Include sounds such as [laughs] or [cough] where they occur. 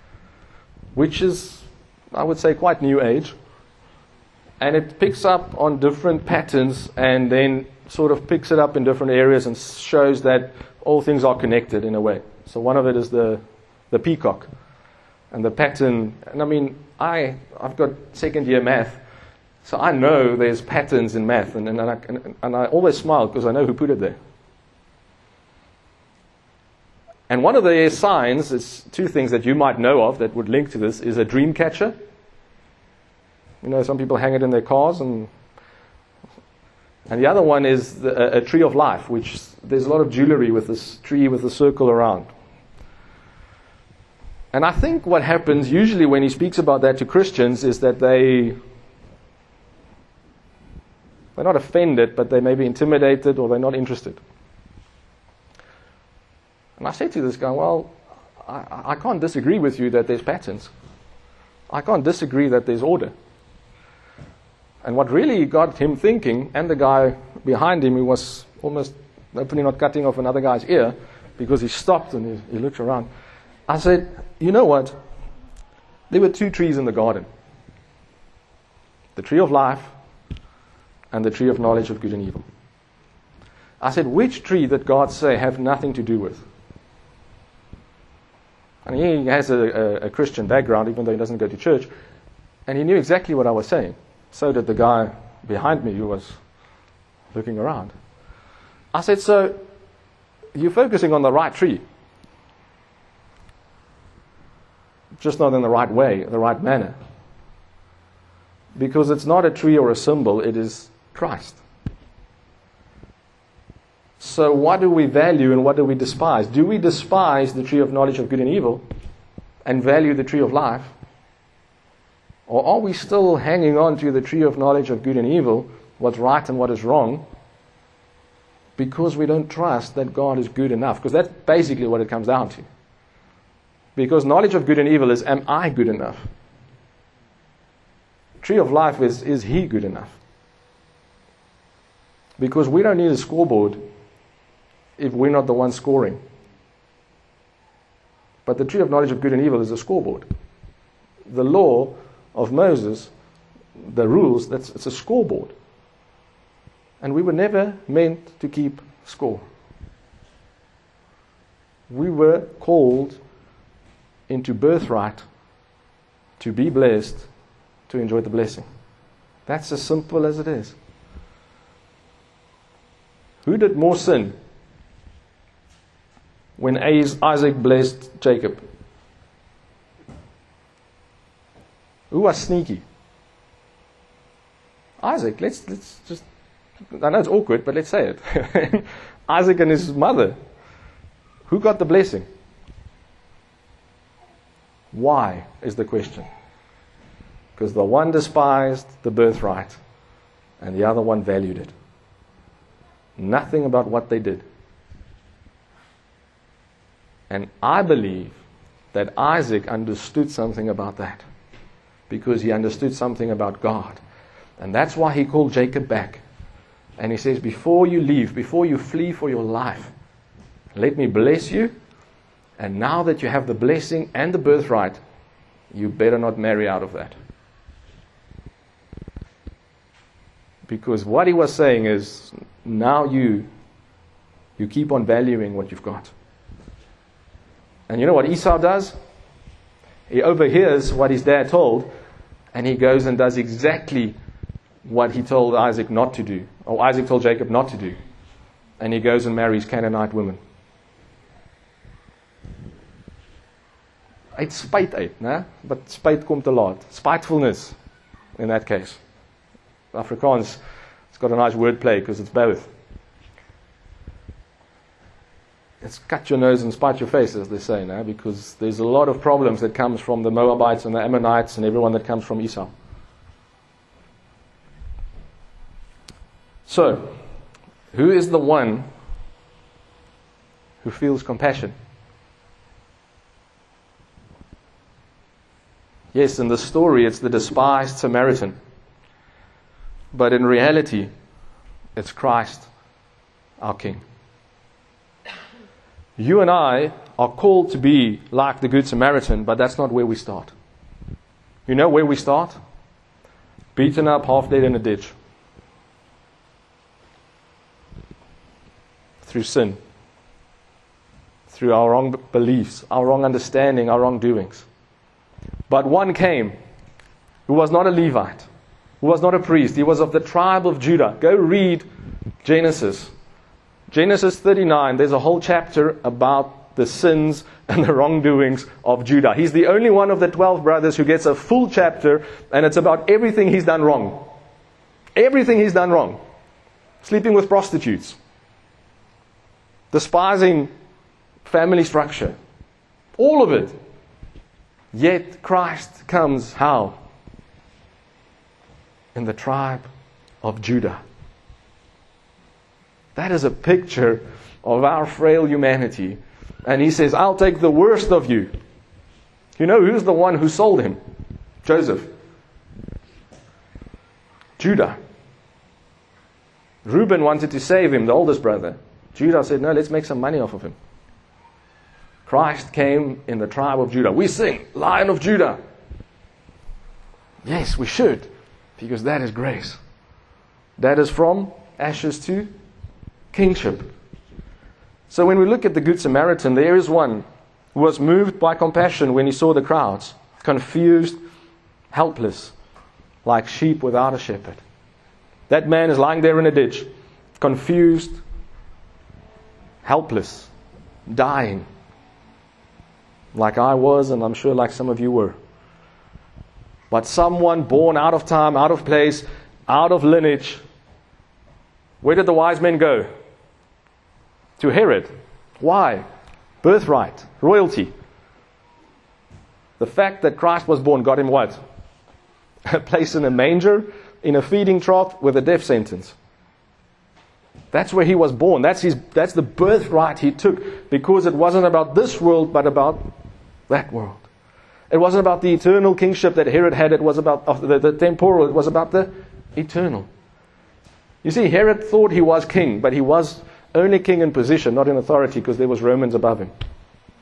which is, I would say, quite new age. And it picks up on different patterns and then sort of picks it up in different areas and shows that all things are connected in a way. So one of it is the, the peacock and the pattern. And I mean, I, I've got second year math, so I know there's patterns in math, and, and, and, I, and, and I always smile because I know who put it there. And one of the signs is two things that you might know of that would link to this is a dream catcher You know, some people hang it in their cars, and and the other one is the, a, a tree of life, which there's a lot of jewelry with this tree with a circle around. And I think what happens usually when he speaks about that to Christians is that they they're not offended, but they may be intimidated or they're not interested. And I said to this guy, Well, I, I can't disagree with you that there's patterns. I can't disagree that there's order. And what really got him thinking, and the guy behind him who was almost openly not cutting off another guy's ear because he stopped and he, he looked around, I said, You know what? There were two trees in the garden the tree of life and the tree of knowledge of good and evil. I said, Which tree did God say have nothing to do with? And he has a, a, a, Christian background, even though he doesn't go to church. And he knew exactly what I was saying. So did the guy behind me who was looking around. I said, So you're focusing on the right tree, just not in the right way, the right manner. Because it's not a tree or a symbol, it is Christ. So, what do we value and what do we despise? Do we despise the tree of knowledge of good and evil and value the tree of life? Or are we still hanging on to the tree of knowledge of good and evil, what's right and what is wrong, because we don't trust that God is good enough? Because that's basically what it comes down to. Because knowledge of good and evil is, am I good enough? Tree of life is, is He good enough? Because we don't need a scoreboard if we're not the ones scoring. But the tree of knowledge of good and evil is a scoreboard. The law of Moses, the rules, that's, it's a scoreboard. And we were never meant to keep score. We were called into birthright to be blessed, to enjoy the blessing. That's as simple as it is. Who did more sin? when Isaac blessed Jacob? Who was sneaky? Isaac. Let's let's just. I know it's awkward, but let's say it. [laughs] Isaac and his mother. Who got the blessing? Why is the question. Because the one despised the birthright, and the other one valued it. Nothing about what they did. And I believe that Isaac understood something about that because he understood something about God. And that's why he called Jacob back. And he says, Before you leave, before you flee for your life, let me bless you. And now that you have the blessing and the birthright, you better not marry out of that. Because what he was saying is, now you, you keep on valuing what you've got. And you know what Esau does? He overhears what his dad told, and he goes and does exactly what he told Isaac not to do, or Isaac told Jacob not to do. And he goes and marries Canaanite women. Uit spite né? But spite kom te laat. Spitefulness in that case. Afrikaans it's got a nice wordplay because it's both. It's cut your nose and spite your face, as they say now, because there's a lot of problems that comes from the Moabites and the Ammonites and everyone that comes from Esau. So, who is the one who feels compassion? Yes, in the story, it's the despised Samaritan. But in reality, it's Christ, our King. You and I are called to be like the Good Samaritan, but that's not where we start. You know where we start? Beaten up, half dead in a ditch. Through sin. Through our wrong beliefs, our wrong understanding, our wrong doings. But one came who was not a Levite, who was not a priest. He was of the tribe of Judah. Go read Genesis Genesis 39, there's a whole chapter about the sins and the wrongdoings of Judah. He's the only one of the 12 brothers who gets a full chapter, and it's about everything he's done wrong. Everything he's done wrong. Sleeping with prostitutes, despising family structure, all of it. Yet Christ comes how? In the tribe of Judah. That is a picture of our frail humanity. And he says, I'll take the worst of you. You know who's the one who sold him? Joseph. Judah. Reuben wanted to save him, the oldest brother. Judah said, No, let's make some money off of him. Christ came in the tribe of Judah. We sing, Lion of Judah. Yes, we should, because that is grace. That is from ashes to kingship. So when we look at the Good Samaritan, there is one who was moved by compassion when he saw the crowds, confused, helpless, like sheep without a shepherd. That man is lying there in a ditch, confused, helpless, dying, like I was, and I'm sure like some of you were. But someone born out of time, out of place, out of lineage. Where did the wise men go? To Herod. Why? Birthright, royalty. The fact that Christ was born got him what? A place in a manger, in a feeding trough with a death sentence. That's where he was born. That's, his, that's the birthright he took because it wasn't about this world, but about that world. It wasn't about the eternal kingship that Herod had, it was about the, the temporal, it was about the eternal. You see, Herod thought he was king, but he was only king in position, not in authority, because there was Romans above him.